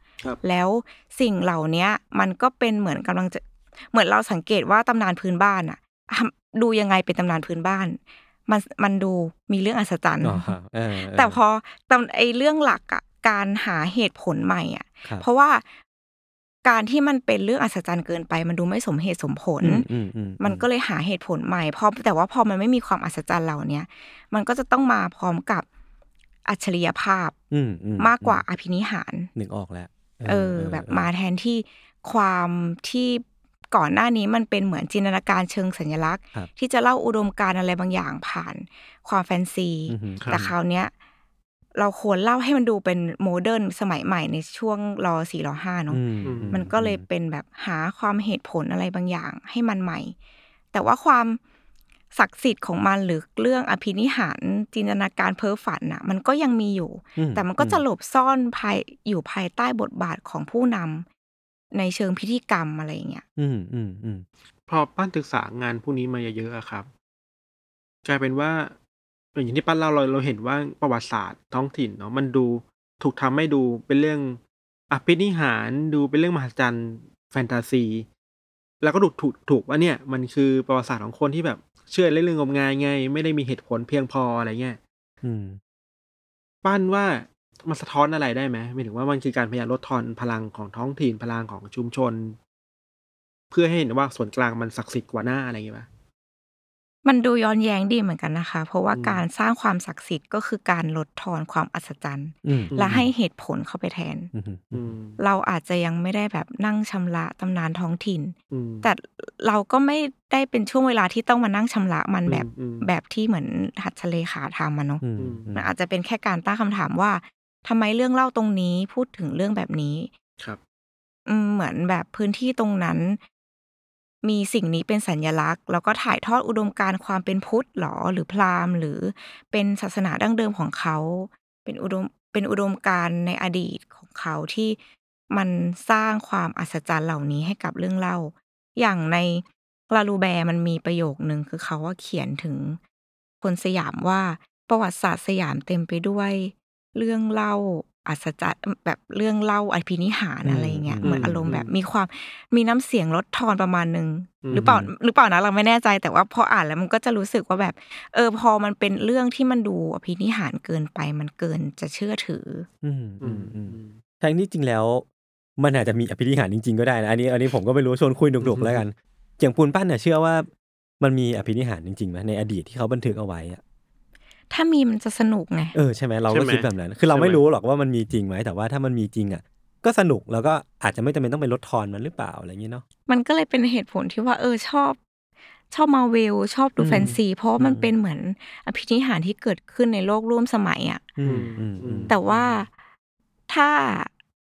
ครับ แล้วสิ่งเหล่าเนี้ยมันก็เป็นเหมือนกำลังจะเหมือนเราสังเกตว่าตำนานพื้นบ้านอะทำดูยังไงเป็นตำนานพื้นบ้าน มันมันดูมีเรื่องอัศจรรย์ อ๋อเออเ แต่พอตำไอเรื่องหลักอะการหาเหตุผลใหม่อะ ครับ เพราะว่าการที่มันเป็นเรื่องอัศจรรย์เกินไป มันดูไม่สมเหตุสมผล อืมอืมอืม มันก็เลยหาเหตุผลใหม่พอแต่ว่าพอมันไม่มีความอัศจรรย์เหล่าเนี้ยมันก็จะต้องมาพร้อมกับอัจฉริยภาพ อืมอื มากกว่าอภินิหาร นึกออกแล้ว เออ แบบมาแทนที่ความที่ก่อนหน้านี้มันเป็นเหมือนจินตนาการเชิงสัญลักษณ์ ครับ ที่จะเล่าอุดมการณ์อะไรบางอย่างผ่านความแฟนซี อืม ครับ แต่คราวเนี้ยเราควรเล่าให้มันดูเป็นโมเดิร์นสมัยใหม่ในช่วงรอสี่รอห้าเนาะ อืม อืม มันก็เลยเป็นแบบหาความเหตุผลอะไรบางอย่างให้มันใหม่ แต่ว่าความศักดิ์สิทธิ์ของมันหรือเรื่องอภินิหารจินตนาการเพ้อฝันน่ะ มันก็ยังมีอยู่ อื แต่มันก็จะ อื หลบซ่อนภายอยู่ภายใต้บทบาทของผู้นำในเชิงพิธีกรรมอะไรอย่างเงี้ย อืมอืมอืม พอปั้นศึกษางานพวกนี้มาเยอะๆอะครับ กลายเป็นว่าอย่างที่ปั้นเล่าเราเราเห็นว่าประวัติศาสตร์ท้องถิ่นเนาะมันดูถูกทำให้ดูเป็นเรื่องอภินิหารดูเป็นเรื่องมหัศจรรย์แฟนตาซี แล้วก็ถูกถูกถูกว่าเนี่ย มันคือประวัติศาสตร์ของคนที่แบบเชื่อเรื่องงมงายไง ไม่ได้มีเหตุผลเพียงพออะไรเงี้ย อืม ปั้นว่ามันสะท้อนอะไรได้ไหมหมายถึงว่ามันคือการพยายามลดทอนพลังของท้องถิ่นพลังของชุมชน เพื่อให้เห็นว่าส่วนกลางมันศักดิ์สิทธิ์กว่าหน้าอะไรอย่างเงี้ยปะ มันดูย้อนแย้งดีเหมือนกันนะคะ เพราะว่า อืม การสร้างความศักดิ์สิทธิ์ก็คือการลดทอนความอัศจรรย์ อืม และให้เหตุผลเข้าไปแทน อืม อืม เราอาจจะยังไม่ได้แบบนั่งชำระตำนานท้องถิ่น อืม แต่เราก็ไม่ได้เป็นช่วงเวลาที่ต้องมานั่งชำระมันแบบ อืมอืม แบบที่เหมือนหัดทะเลขาทำมันเนาะ อืม มันอาจจะเป็นแค่การตั้งคำถามว่าทำไมเรื่องเล่าตรงนี้พูดถึงเรื่องแบบนี้ ครับ อืมเหมือนแบบพื้นที่ตรงนั้น มีสิ่งนี้เป็นสัญลักษณ์ แล้วก็ถ่ายทอดอุดมการณ์ความเป็นพุทธหรอหรือพราหมณ์ หรือเป็นศาสนาดั้งเดิมของเขา เป็นอุดมเป็นอุดมการณ์ในอดีตของเขาที่ มันสร้างความอัศจรรย์เหล่านี้ให้กับเรื่องเล่า อย่างในลาลูแบร์มันมีประโยคนึงคือเขาว่าเขียนถึงคนสยามว่าประวัติศาสตร์สยามเต็มไปด้วย เรื่องเล่าอัศจรรย์แบบเรื่องเล่าอภินิหาร อืม อะไรอย่างเงี้ย อืม เหมือนอารมณ์แบบมีความมีน้ำเสียงลดทอนประมาณหนึ่ง อืม หรือเปล่าหรือเปล่านะเราไม่แน่ใจแต่ว่าพออ่านแล้วมันก็จะรู้สึกว่าแบบ เออพอมันเป็นเรื่องที่มันดูอภินิหารเกินไปมันเกินจะเชื่อถือ อืมอืมอืมอืม ทั้งที่จริงแล้วมันอาจจะมีอภินิหารจริงๆก็ได้นะอันนี้ อันนี้ผมก็ไม่รู้ชวนคุยดุกๆแล้วกันอย่างปูนปั้นเนี่ยเชื่อว่ามันมีอภินิหารจริงๆไหมในอดีตที่เขาบันทึกเอาไว้อะ ถ้ามีมันจะสนุกไง เออใช่ไหมเราก็ ใช่ไหม คิดแบบนั้นคือเรา ใช่ไหม ไม่รู้หรอกว่ามันมีจริงไหมแต่ว่าถ้ามันมีจริงอ่ะ ก็สนุกแล้วก็อาจจะไม่จำเป็นต้องไปลดทอนมันหรือเปล่าอะไรอย่างเงี้ยเนาะ มันก็เลยเป็นเหตุผลที่ว่า เออชอบ ชอบมาเวลชอบดู อืม แฟนซี เพราะว่ามัน อืม เป็นเหมือนอภินิหารที่เกิดขึ้นในโลกร่วมสมัยอะ่ะ อืมอืมอืม แต่ว่าถ้า